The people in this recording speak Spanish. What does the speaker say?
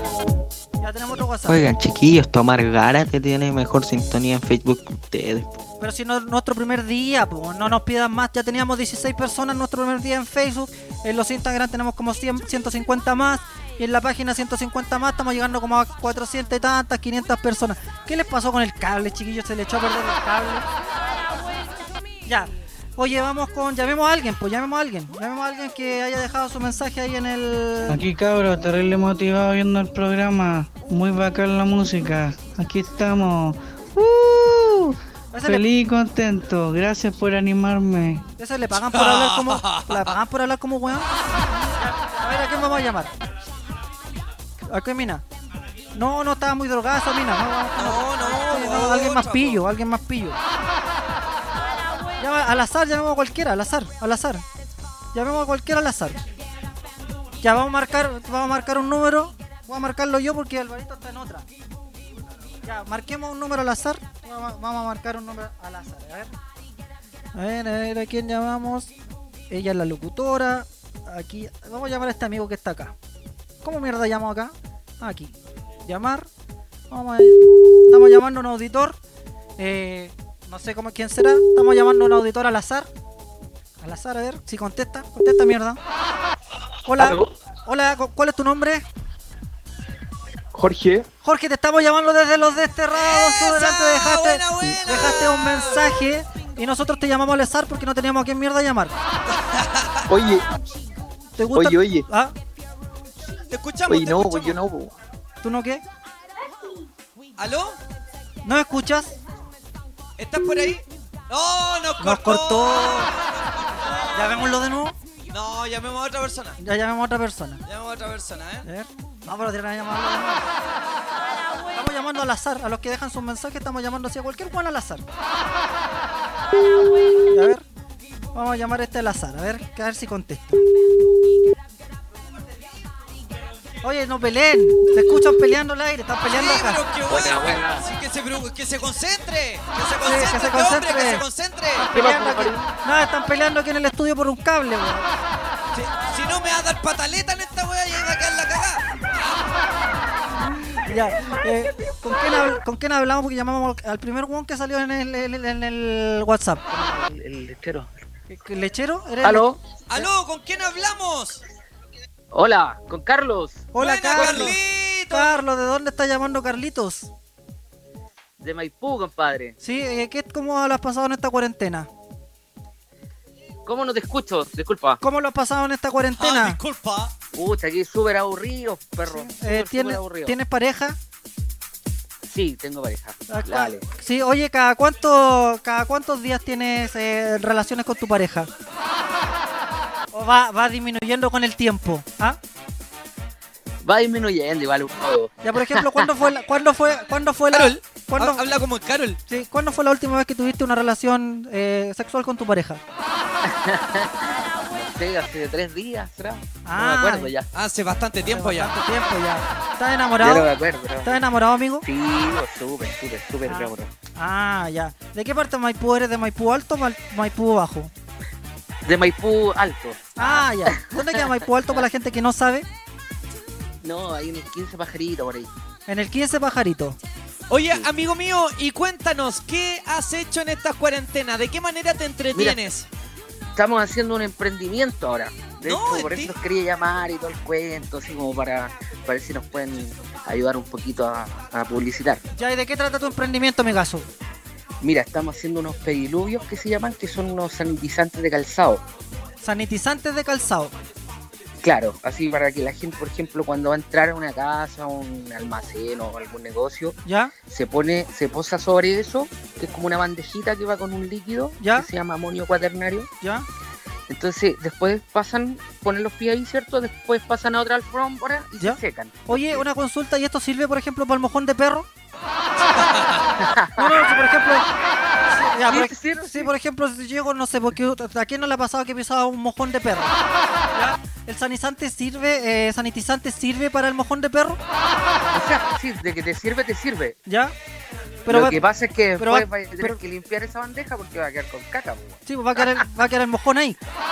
Ya tenemos otro WhatsApp. Oigan, chiquillos, tomar gara que tiene mejor sintonía en Facebook que ustedes. Pero si no es nuestro primer día, po, no nos pidan más. Ya teníamos 16 personas nuestro primer día en Facebook. En los Instagram tenemos como 100, 150 más. Y en la página 150 más estamos llegando como a 400 y tantas, 500 personas. ¿Qué les pasó con el cable, chiquillos? Se le echó a perder el cable. Ya. Oye, vamos con... Llamemos a alguien, pues llamemos a alguien. Llamemos a alguien que haya dejado su mensaje ahí en el... Aquí cabros, terrible motivado viendo el programa. Muy bacán la música. Aquí estamos. ¡Uh! Pásale. Feliz y contento. Gracias por animarme. Eso le pagan por hablar como... ¿La pagan por hablar como weón? A ver, ¿a quién vamos a llamar? ¿A qué mina? No, no, estaba muy drogada esa mina. No, no, no, Alguien más pillo, alguien más pillo. Llama- al azar, llamemos a cualquiera, al azar, al azar. Llamemos a cualquiera al azar. Ya vamos a marcar, vamos a marcar un número. Voy a marcarlo yo porque Alvarito está en otra. Ya, marquemos un número al azar. Vamos a- Vamos a marcar un número al azar. A ver. A ver, a ver, ¿a quién llamamos? Ella es la locutora. Aquí, vamos a llamar a este amigo que está acá. ¿Cómo mierda llamo acá? Aquí. Llamar. Vamos a... Estamos llamando a un auditor. Eh, no sé cómo quién será. Estamos llamando a un auditor al azar. Al azar, a ver si contesta. Contesta mierda. Hola. Hola, ¿cu- ¿cuál es tu nombre? Jorge, Jorge, te estamos llamando desde los desterrados. Tú delante dejaste, dejaste un mensaje y nosotros te llamamos al azar porque no teníamos a quién mierda llamar. Ah. oye, ¿Te gusta? oye, oye. ¿Ah? Te escuchamos. Oye, te no, escuchamos. yo no. po. ¿Tú no qué? ¿Aló? ¿No escuchas? ¿Estás por ahí? No, nos cortó. Nos cortó. Llamémoslo de nuevo. No, llamemos a otra persona. Ya llamemos a otra persona. Llamemos a otra persona, ¿eh? A ver. Vamos a tirar a llamarlo de nuevo. Estamos llamando al azar. A los que dejan sus mensajes estamos llamando así a cualquier Juan al azar. Y a ver. Vamos a llamar a este al azar. A ver, a ver si contesta. Oye, no peleen. Se escuchan peleando al aire. Están peleando Ah, Sí, acá. pero qué bueno. Sí, que, se, preocupe- que se concentre. Que se Sí, concentre, que se este hombre, que concentre. se concentre. Peleando aquí. No, están peleando aquí en el estudio por un cable, weón. Si no me va a dar pataleta en esta wea, llega acá en la cagada. Ya, eh, ¿con, quién habl- con quién hablamos? Porque llamamos al primer one que salió en el, en el- en el WhatsApp. El, el lechero. ¿El lechero? ¿Era el Aló. Aló, ¿con quién hablamos? Hola, con Carlos. Hola, Carlos. Carlos, ¿de dónde está llamando Carlitos? De Maipú, compadre. Sí, eh, ¿qué, ¿cómo lo has pasado en esta cuarentena? ¿Cómo no te escucho? Disculpa. ¿Cómo lo has pasado en esta Ah, cuarentena? disculpa. Pucha, aquí súper aburrido, perro. Eh, Súper, súper ¿tienes, aburrido. ¿Tienes Ah, pareja? Sí, tengo pareja. ¿A cua- Dale. Sí, oye, ¿cada, cuánto, cada cuántos días tienes eh, relaciones con tu pareja? ¿O oh, va, va disminuyendo con el tiempo? ¿Ah? Va disminuyendo igual un poco. Ya, por ejemplo, ¿cuándo fue la, cuándo fue, cuándo fue la, cuándo- Habla como Carol. sí, ¿cuándo fue la última vez que tuviste una relación eh, sexual con tu pareja? No sé, hace tres días, ¿será? Ah. no me acuerdo ya. Hace bastante tiempo ya. Bastante tiempo ya. ¿Estás Ya no me enamorado? acuerdo. pero- ¿Estás enamorado, amigo? Sí, súper, súper, súper Ah. enamorado. Ah, ya. ¿De qué parte de Maipú eres? ¿De Maipú alto o Mal- Maipú bajo? De Maipú Alto. Ah, ya. ¿Dónde queda Maipú alto para la gente que no sabe? No, hay unos 15 pajaritos por ahí. En el 15 Pajarito. Oye, amigo mío, y cuéntanos, ¿qué has hecho en estas cuarentenas? ¿De qué manera te entretienes? Estamos haciendo un emprendimiento ahora. De No, hecho, por eso los quería llamar y todo el cuento, así como para, para ver si nos pueden ayudar un poquito a, a publicitar. Ya, ¿y de qué trata tu emprendimiento, mi caso? Mira, estamos haciendo unos pediluvios que se llaman, que son unos sanitizantes de calzado. Sanitizantes de calzado. Claro, así para que la gente, por ejemplo, cuando va a entrar a una casa, a un almacén o algún negocio, ¿Ya? se pone, se posa sobre eso, que es como una bandejita que va con un líquido, que se llama amonio cuaternario. ¿Ya? Entonces, después pasan, ponen los pies ahí, ¿cierto? Después pasan a otra alfombra y ¿Ya? se secan. Oye, una consulta, ¿y esto sirve, por ejemplo, para el mojón de perro? No, no, si por ejemplo. si- ya, por, ej- si, por ejemplo, si llego, no sé, porque ¿a quién no le ha pasado que pisaba un mojón de perro? ¿Ya? ¿El sanitizante sirve, eh, sanitizante sirve para el mojón de perro? O sea, sí, de que te sirve, te sirve. ¿Ya? Pero Lo va- que pasa es que pero después va- vas a tener pero- que limpiar esa bandeja porque va a quedar con caca. po. Sí, pues va a quedar el, va a quedar el mojón ahí.